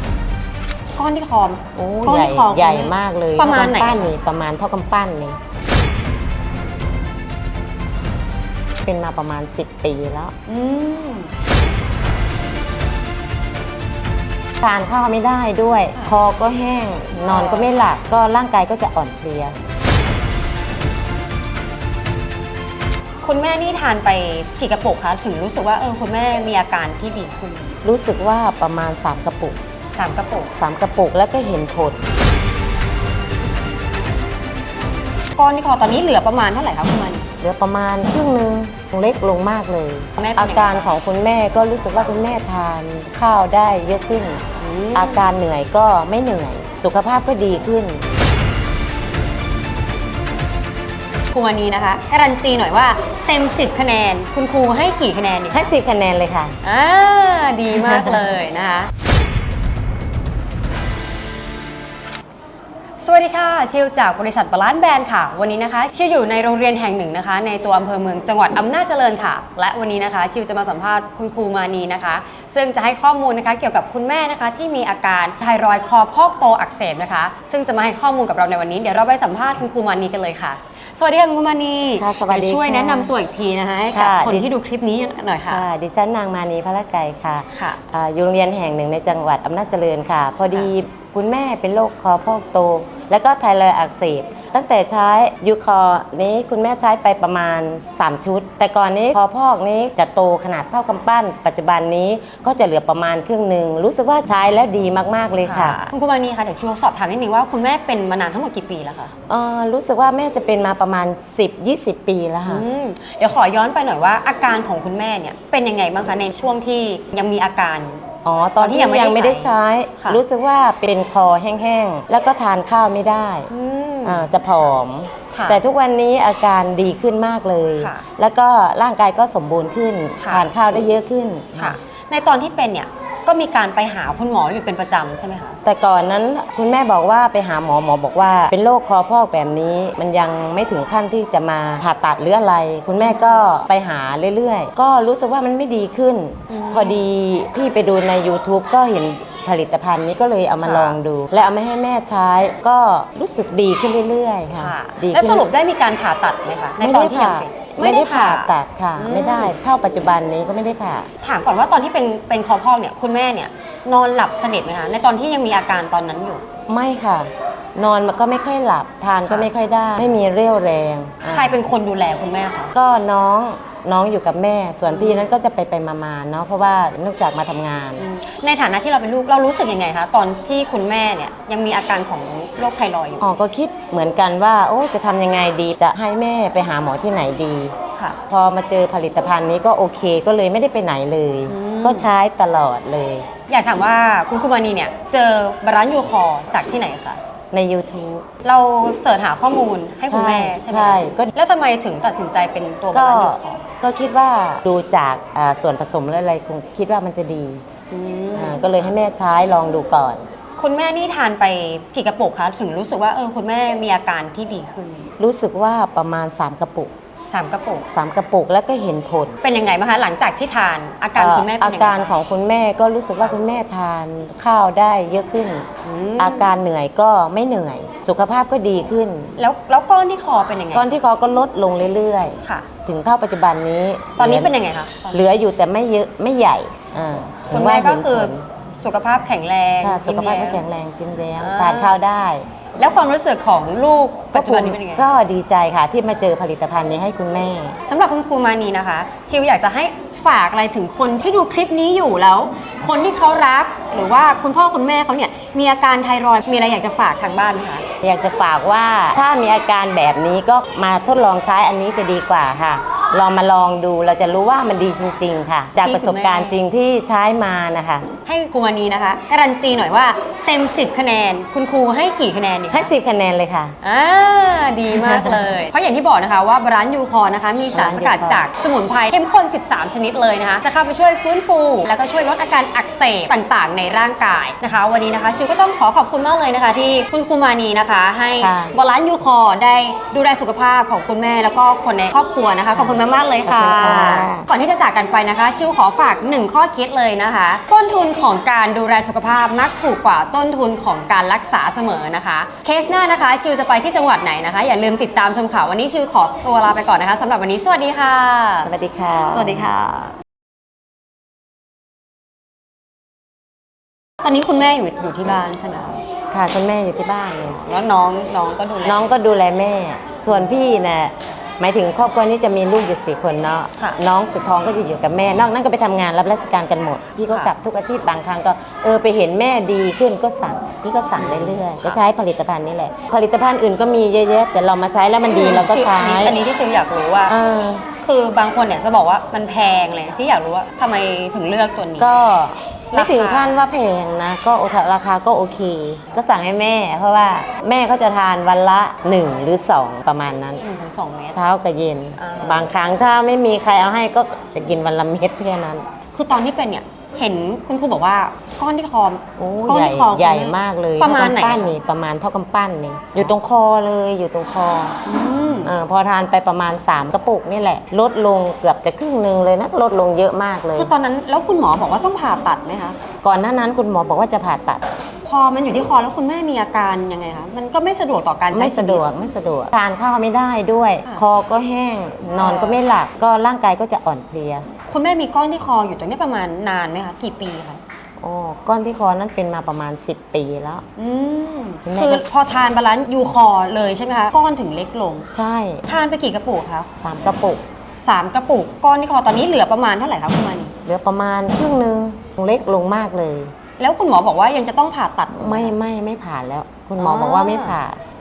ก้อนที่คอโอ้ก้อนใหญ่ที่คอใหญ่มากเลยประมาณไหน เท่กำปั้นนี่ประมาณเท่ากำปั้นนี่เป็นมาประมาณ 10 ปีแล้ว อืม ทานข้าวไม่ได้ด้วยค่ะคอก็แห้ง นอนก็ไม่หลับ ก็ร่างกายก็จะอ่อนเพลีย คุณแม่นี่ทานไปกี่กระปุกคะถึงรู้สึกว่าเออคุณแม่มีอาการที่ดีขึ้นรู้สึกว่าประมาณ 3 กระปุก สามกระปุก3 กระปุกแล้วก็เห็นผลก้อนที่คอตอนนี้เหลือประมาณเท่าไหร่คะคุณมัน เหลือประมาณครึ่งหนึงเล็กลงมากเลย แม่เป็นยังไง อาการของคุณแม่ก็รู้สึกว่าคุณแม่ทานข้าวได้เยอะขึ้น อาการเหนื่อยก็ไม่เหนื่อย สุขภาพก็ดีขึ้น ครูมานีนะคะการันตีหน่อยว่าเต็ม 10 คะแนน คุณครูให้กี่คะแนนดีให้สิบคะแนนเลยค่ะ อ่าดีมากเลยนะคะ สวัสดีค่ะ ชิวจากบริษัทบาลานซ์แบรนด์ค่ะ วันนี้นะคะ ชิวอยู่ในโรงเรียนแห่งหนึ่งนะคะ ในตัวอำเภอเมืองจังหวัดอำนาจเจริญค่ะ และวันนี้นะคะ ชิวจะมาสัมภาษณ์คุณครูมานีนะคะ ซึ่งจะให้ข้อมูลนะคะเกี่ยวกับคุณแม่นะคะ ที่มีอาการไทรอยด์คอพอกโตอักเสบนะคะ ซึ่งจะมาให้ข้อมูลกับเราในวันนี้เดี๋ยวเราไปสัมภาษณ์คุณครูมานีกันเลยค่ะ สวัสดีค่ะคุณครูมานีค่ะสวัสดีเยวช่วยค่ะ แนะนำตัวอีกทีนะคะให้กับค่ะคนดิที่ดูคลิปนี้หน่อยค่ะ ค่ะดิฉันนางมานีพระไก่ค่ะค่ะ อ่าอยู่โรงเรียนแห่งหนึ่งในจังหวัดอำนาจเจริญค่ะ พอดี คุณแม่เป็นโรคคอพอกโต แล้วก็ไทรอยด์อักเสบ ตั้งแต่ใช้ยูคอนี้คุณแม่ใช้ไปประมาณ 3 ชุด แต่ก่อนนี้คอพอกนี้จะโตขนาดเท่ากำปั้น ปัจจุบันนี้ก็จะเหลือประมาณครึ่งหนึ่งรู้สึกว่าใช้แล้วดีมากๆเลยค่ะ คุณครูมานีคะเดี๋ยวชิวสอบถามนิดนึงว่าคุณแม่เป็นมานานทั้งหมดกี่ปีแล้วคะเอ่อรู้สึกว่าแม่จะเป็นมาประมาณ 10-20 ปีแล้วค่ะ อืมเดี๋ยวขอย้อนไปหน่อยว่าอาการของคุณแม่เนี่ยเป็นยังไงบ้างคะในช่วงที่ยังมีอาการ อ๋อตอนที่ยังไม่ได้ใช้ ค่ะ รู้สึกว่าเป็นคอแห้งๆ แล้วก็ทานข้าวไม่ได้อืม อ่าจะผอม ค่ะแต่ทุกวันนี้อาการดีขึ้นมากเลย ค่ะ แล้วก็ร่างกายก็สมบูรณ์ขึ้นค่ะทานข้าวได้เยอะขึ้น ค่ะ ในตอนที่เป็นเนี่ย ก็มีการไปหาคุณหมออยู่เป็นประจำใช่ไหมคะ แต่ก่อนนั้นคุณแม่บอกว่าไปหาหมอหมอบอกว่า เป็นโรคคอพอกแบบนี้ มันยังไม่ถึงขั้นที่จะมาผ่าตัดหรืออะไร คุณแม่ก็ไปหาเรื่อยๆ ก็รู้สึกว่ามันไม่ดีขึ้นอืมพอดีพี่ไปดูใน YouTube ก็เห็นผลิตภัณฑ์นี้ก็เลยเอามาค่ะลองดู และเอามาให้แม่ใช้ก็รู้สึกดีขึ้นเรื่อยๆ ค่ะ ค่ะ ดีแล้วขึ้น สรุปได้มีการผ่าตัดไหมคะในไม่ตอได้นที่ยัผ่างเป็น ไม่ได้ผ่าตัดค่ะอืมไม่ได้เท่าปัจจุบันนี้ก็ไม่ได้ผ่า ถามก่อนว่าตอนที่เป็นเป็นคอพอกเนี่ยคุณแม่เนี่ย นอนหลับสนิทไหมคะในตอนที่ยังมีอาการตอนนั้นอยู่ ไม่ค่ะ นอนมันก็ไม่ค่อยหลับ ทานก็ค่ะไม่ค่อยได้ ไม่มีเรี่ยวแรงอะใครเป็นคนดูแลคุณแม่คะก็น้องน้องอยู่กับแม่ ส่วนพี่นั้นก็จะไปไปมามาๆเนาะเพราะว่าเนื่องจากมาทำงาน อืมในฐานะที่เราเป็นลูกเรารู้สึกยังไงคะตอนที่คุณแม่เนี่ยยังมีอาการของโรคไทรอยด์อยู่อ๋อก็คิดเหมือนกันว่า โอ้จะทำยังไงดีจะให้แม่ไปหาหมอที่ไหนดี ค่ะพอมาเจอผลิตภัณฑ์นี้ก็โอเคก็เลยไม่ได้ไปไหนเลย อืม ก็ใช้ตลอดเลย อยากถามว่าคุณคุมานีเนี่ย เจอบาลานซ์ยูคอร์จากที่ไหนคะใน YouTube เราเสิร์ชหาข้อมูลให้คุณแม่ใช่ไหมใช่ก็ แล้วทำไมถึงตัดสินใจเป็นตัวบาก็ลานซ์ยูคอร์ก็คิดว่าดูจากอ่าส่วนผสมและอะไรคงคิดว่ามันจะดีอืมอ่าก็เลยให้แม่ใช้ลองดูก่อน คุณแม่นี่ทานไปกี่กระปุกคะถึงรู้สึกว่าเออคุณแม่มีอาการที่ดีขึ้น รู้สึกว่าประมาณ 3 กระปุก สามกระปุก3กระปุกแล้วก็เห็นผล เป็นยังไงบ้างคะหลังจากที่ทานอาการคุณแม่เป็นอายังไงการของคุณแม่ก็รู้สึกว่าคุณแม่ทานข้าวได้เยอะขึ้นมอาการเหนื่อยก็ไม่เหนื่อย สุขภาพก็ดีขึ้น แล้วแล้วก้อนที่คอเป็นยังไงก้อนที่คอก็ลดลงเรื่อยค่ะ ๆ ถึงเท่าปัจจุบันนี้ตอนนี้หลืเป็นยังไงคะตอนเหลืออยู่แต่ไม่เยอะไม่ใหญ่อ่าคุณแม่ก็คือถืว่าเห็นผลสุขภาพแข็งแรงค่ะสุยิ้มขภาพย้ก็มแข็งแรงจิ้มแย้มอ่า ทานข้าวได้ แล้วความรู้สึกของลูกปัจจุบันนี้เป็นยังไงก็ดีใจค่ะที่มาเจอผลิตภัณฑ์นี้ให้คุณแม่สำหรับคุณครูมานีนะคะ ชิวอยากจะให้ฝากอะไรถึงคนที่ดูคลิปนี้อยู่แล้ว คนที่เขารักหรือว่าคุณพ่อคุณแม่เขาเนี่ยมีอาการไทรอยด์มีอะไรอยากจะฝากทางบ้านไหมคะอยากจะฝากว่าถ้ามีอาการแบบนี้ก็มาทดลองใช้อันนี้จะดีกว่าค่ะ ลองมาลองดูเราจะรู้ว่ามันดีจริง ๆ ค่ะ จากประสบการณ์จริงที่ใช้มานะคะ ให้ครูมานีนะคะ การันตีหน่อยว่าเต็ม 10 คะแนน คุณครูให้กี่คะแนนดีคะให้สิบคะแนนเลยค่ะ อ่าดีมากเลย เพราะอย่างที่บอกนะคะว่าบรานยูคอร์นะคะ มีสารสกัดจากสมุนไพรเข้มข้น 13 ชนิดเลยนะคะ จะเข้าไปช่วยฟื้นฟู แล้วก็ช่วยลดอาการอักเสบต่างๆ ในร่างกายนะคะ วันนี้นะคะชิวก็ต้องขอขอบคุณมากเลยนะคะ ที่คุณครูมานีนะคะ ให้ค่ะ บรานยูคอร์ได้ดูแลสุขภาพของคุณแม่แล้วก็คนในครอบครัวนะคะขอบคุณมากๆเลยค่ะ ขอบคุณค่ะก่อนที่จะจากกันไปนะคะ ชิวขอฝากหนึ่งข้อคิดเลยนะคะ ต้นทุนของการดูแลสุขภาพมักถูกกว่าต้นทุนของการรักษาเสมอนะคะ เคสหน้านะคะ ชิวจะไปที่จังหวัดไหนนะคะ อย่าลืมติดตามชมข่าววันนี้ชิวขอตัวลาไปก่อนนะคะสำหรับวันนี้สวัสดีค่ะ สวัสดีค่ะ สวัสดีค่ะ ตอนนี้คุณแม่อยู่อยู่ที่บ้านใช่ไหมคะค่ะคุณแม่อยู่ที่บ้านเลยแล้วน้องน้องก็ดูแล น้องก็ดูแลแม่ ส่วนพี่เนี่ย หมายถึงครอบครัวนี้จะมีลูกอยู่สี่คนเนาะค่ะน้องสุดท้องก็อยู่อยู่กับแม่ นอกนั้นก็ไปทำงานรับราชการกันหมด พี่ก็ค่ะ กลับทุกอาทิตย์บางครั้งก็เออไปเห็นแม่ดีขึ้นก็สั่งพี่ก็สั่งเรื่อยๆก็ใช้ผลิตภัณฑ์นี้แหละ ผลิตภัณฑ์อื่นก็มีเยอะแยะแต่เรามาใช้แล้วมันดีเราก็ใช้อันนี้อันนี้ที่ชิวอยากรู้ว่า เออ คือบางคนเนี่ยจะบอกว่ามันแพงเลยที่อยากรู้ว่าทำไมถึงเลือกตัวนี้ ก็ ไม่ราคาถึงขั้นว่าแพงนะ ก็โอเคราคาก็โอเค ก็สั่งให้แม่ เพราะว่าแม่เขาจะทานวันละ 1 หรือ 2 ประมาณนั้นหนึ่งถึงสองเมตรเช้ากับเย็นอ่าบางครั้งถ้าไม่มีใครเอาให้ก็จะกินวันละเม็ดแค่นั้น คือตอนที่เป็นเนี่ย เห็นคุณครูบอกว่าก้อนที่คอโอ้ก้อนใหญ่ที่คอใหญ่คุณแมากเลยประมาณไหนเท่กำปั้นคะนี่ประมาณเท่ากำปั้นนี่อยู่ตรงคอเลยอยู่ตรงคออืมเออพอทานไปประมาณ 3 กระปุกนี่แหละ ลดลงเกือบจะครึ่งหนึ่งเลยนะลดลงเยอะมากเลย คือตอนนั้นแล้วคุณหมอบอกว่าต้องผ่าตัดไหมคะ ก่อนหน้านั้นคุณหมอบอกว่าจะผ่าตัด พอมันอยู่ที่คอแล้วคุณแม่มีอาการยังไงคะ มันก็ไม่สะดวกต่อการใช้ไม่ชีสะดวิตวกไม่สะดวกทานข้าวไม่ได้ด้วย ค่ะ คอก็แห้งนอนก็ไม่หลับก็ร่างกายก็จะอ่อนเพลีย คุณแม่มีก้อนที่คออยู่ตรงนี้ประมาณนานไหมคะกี่ปีคะโอ้ก้อนที่คอนั้นเป็นมาประมาณ 10 ปีแล้ว อืมคุณแม่คือก็ พอทานบาลานซ์ยูคอเลยใช่ไหมคะก้อนถึงเล็กลง ใช่ทานไปกี่กระปุกคะสามกระปุกสามกระปุกก้อนที่คอตอนนี้เหลือประมาณเท่าไหร่คะคุณมานีเหลือประมาณครึ่งหนึ่งเล็กลงมากเลย แล้วคุณหมอบอกว่ายังจะต้องผ่าตัด ไม่ไม่ไม่ผ่านแล้ว คุณหมอออ บอกว่าไม่ผ่า